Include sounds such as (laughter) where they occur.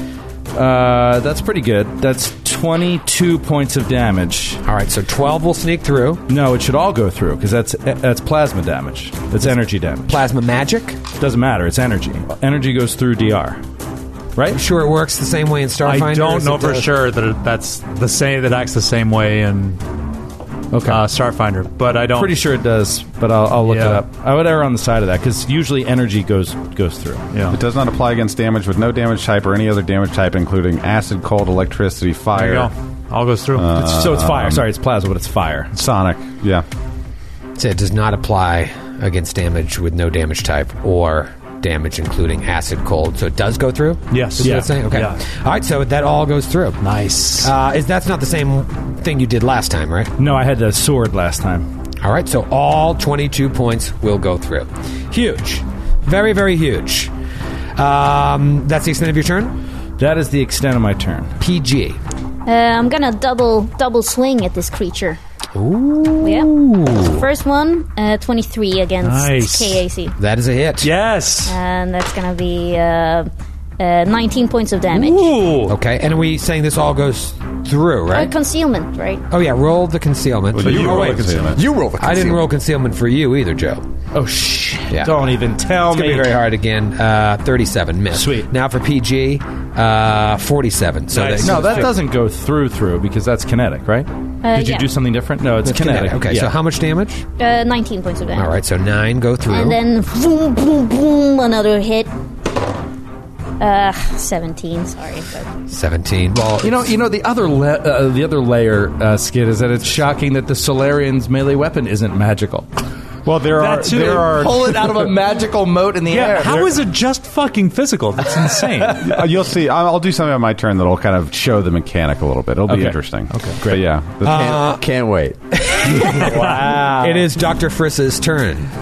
Uh, that's pretty good. That's 22 points of damage. All right, so 12 will sneak through. No, it should all go through because that's that's plasma damage. It's energy damage. Plasma magic. Doesn't matter. It's energy. Energy goes through DR. I'm sure it works the same way in Starfinder. I as don't know it for does- sure that it, that's the same. That acts the same way in Okay. uh, Starfinder, but I don't. Pretty sure it does, but I'll, I'll look Yeah. it up. I would err on the side of that because usually energy goes goes through. Yeah. It does not apply against damage with no damage type or any other damage type, including acid, cold, electricity, There you fire, go. All goes through. Uh, It's- so it's fire. Sorry, it's plasma, but Um, it's fire. sonic. Yeah. So it does not apply against damage with no damage type or damage including acid, cold. So it does go through? Yes. Is what Yeah. it's saying? Okay. Yeah. All right, so that all goes through. nice. Uh, is That's not the same thing you did last time, right? No, I had the sword last time. All right, so all 22 points will go through. Huge. Very, very huge. Um, that's the extent of your turn? That is the extent of my turn. PG. Uh, I'm gonna double double swing at this creature. Ooh. Yeah. First one, uh, 23 against Nice. KAC. That is a hit. yes. And that's gonna be uh, uh, 19 points of damage. Ooh. Okay, and are we saying this all goes through, Uh, right? concealment, right? oh, yeah, roll the concealment. you oh, roll wait. the concealment. You roll. the I didn't concealment. roll concealment for you either, Joe. Oh shh! Yeah. Don't even tell It's me. going to be very hard again. Uh, 37 miss. Sweet. Now for PG, uh, 47. So Nice. that- No, that doesn't go through through because that's kinetic, right? Did you Uh, yeah. do something different? No, it's that's kinetic. kinetic. Okay, yeah. so how much damage? Uh, 19 points of damage. All right, so nine go through. And then boom, boom, boom, another hit. Uh, 17, sorry. Uh, But 17. Well, You know, you know the other la- uh, the other layer uh, skid is that it's shocking that the Solarian's melee weapon isn't magical. Well, there That are too. there are Pull it out of a (laughs) magical moat in the Yeah. air. How is it just fucking physical? That's (laughs) insane. Uh, you'll see. I'll, I'll do something on my turn that'll kind of show the mechanic a little bit. It'll be Okay. interesting. Okay, great. Uh, But yeah, the- Can't, can't wait. it is Dr. Friss's turn.